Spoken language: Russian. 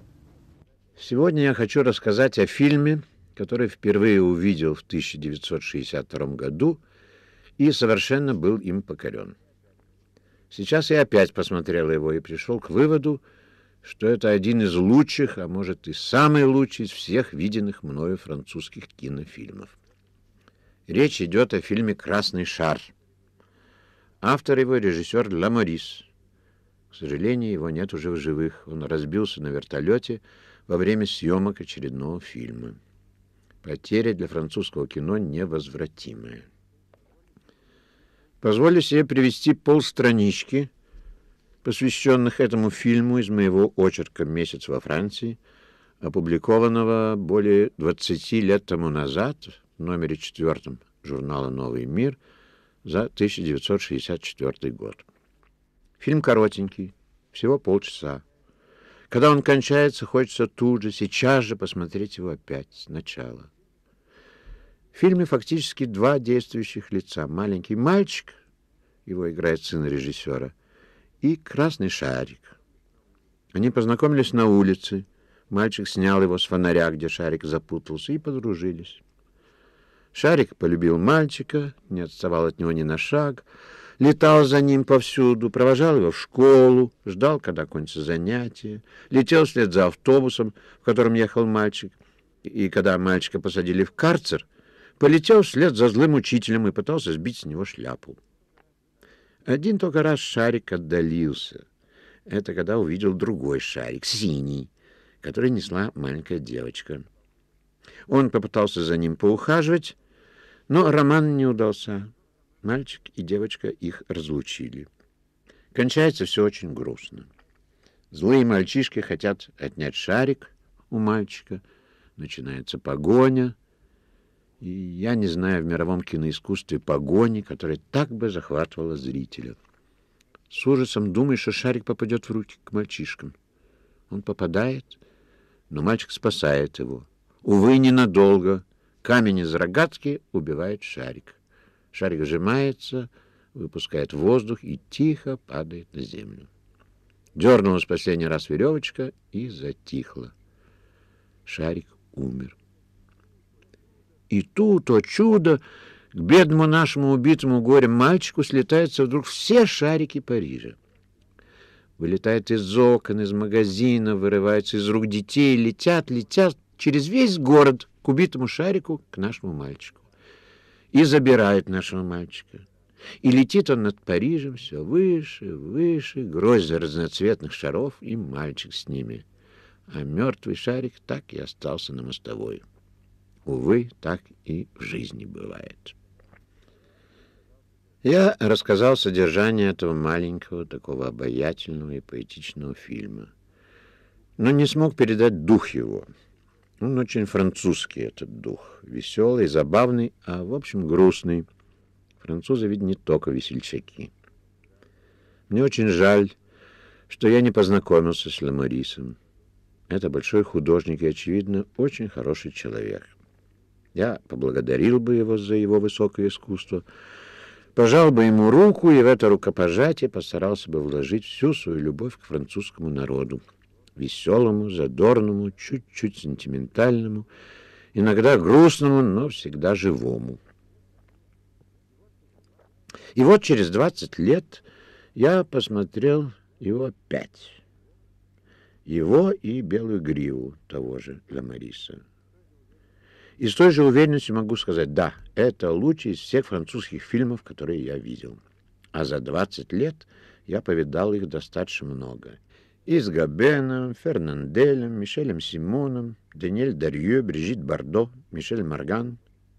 Сегодня я хочу рассказать о фильме, который впервые увидел в 1962 году и совершенно был им покорен. Сейчас я опять посмотрел его и пришел к выводу, что это один из лучших, а может и самый лучший из всех виденных мною французских кинофильмов. Речь идет о фильме «Красный шар». Автор его режиссер Ламорис. К сожалению, его нет уже в живых. Он разбился на вертолете во время съемок очередного фильма. Потеря для французского кино невозвратимая. Позволю себе привести полстранички – посвященных этому фильму из моего очерка «Месяц во Франции», опубликованного более 20 лет тому назад в номере четвертом журнала «Новый мир» за 1964 год. Фильм коротенький, всего полчаса. Когда он кончается, хочется тут же, сейчас же посмотреть его опять сначала. В фильме фактически два действующих лица. Маленький мальчик, его играет сын режиссера – и красный шарик. Они познакомились на улице. Мальчик снял его с фонаря, где шарик запутался, и подружились. Шарик полюбил мальчика, не отставал от него ни на шаг, летал за ним повсюду, провожал его в школу, ждал, когда кончится занятие, летел вслед за автобусом, в котором ехал мальчик, и когда мальчика посадили в карцер, полетел вслед за злым учителем и пытался сбить с него шляпу. Один только раз шарик отдалился. Это когда увидел другой шарик, синий, который несла маленькая девочка. Он попытался за ним поухаживать, но роман не удался. Мальчик и девочка их разлучили. Кончается все очень грустно. Злые мальчишки хотят отнять шарик у мальчика. Начинается погоня. И я не знаю в мировом киноискусстве погони, которая так бы захватывала зрителя. С ужасом думаешь, что шарик попадет в руки к мальчишкам. Он попадает, но мальчик спасает его. Увы, ненадолго. Камень из рогатки убивает шарик. Шарик сжимается, выпускает воздух и тихо падает на землю. Дернулась последний раз веревочка и затихла. Шарик умер. И тут, о чудо, к бедному нашему убитому горем мальчику слетаются вдруг все шарики Парижа. Вылетают из окон, из магазина, вырываются из рук детей, летят, летят через весь город к убитому шарику, к нашему мальчику. И забирают нашего мальчика. И летит он над Парижем все выше, выше, грозя разноцветных шаров, и мальчик с ними. А мертвый шарик так и остался на мостовой. Увы, так и в жизни бывает. Я рассказал содержание этого маленького, такого обаятельного и поэтичного фильма, но не смог передать дух его. Он очень французский, этот дух, веселый, забавный, а в общем грустный. Французы ведь не только весельчаки. Мне очень жаль, что я не познакомился с Ламарисом. Это большой художник и, очевидно, очень хороший человек. Я поблагодарил бы его за его высокое искусство, пожал бы ему руку и в это рукопожатие постарался бы вложить всю свою любовь к французскому народу, веселому, задорному, чуть-чуть сентиментальному, иногда грустному, но всегда живому. И вот через 20 лет я посмотрел его опять. Его и белую гриву того же для Мариса. И с той же уверенностью могу сказать, да, это лучший из всех французских фильмов, которые я видел. А за 20 лет я повидал их достаточно много. И с Габеном, Фернанделем, Мишелем Симоном, Даниэль Дарье, Брижит Бардо, Мишель Марган,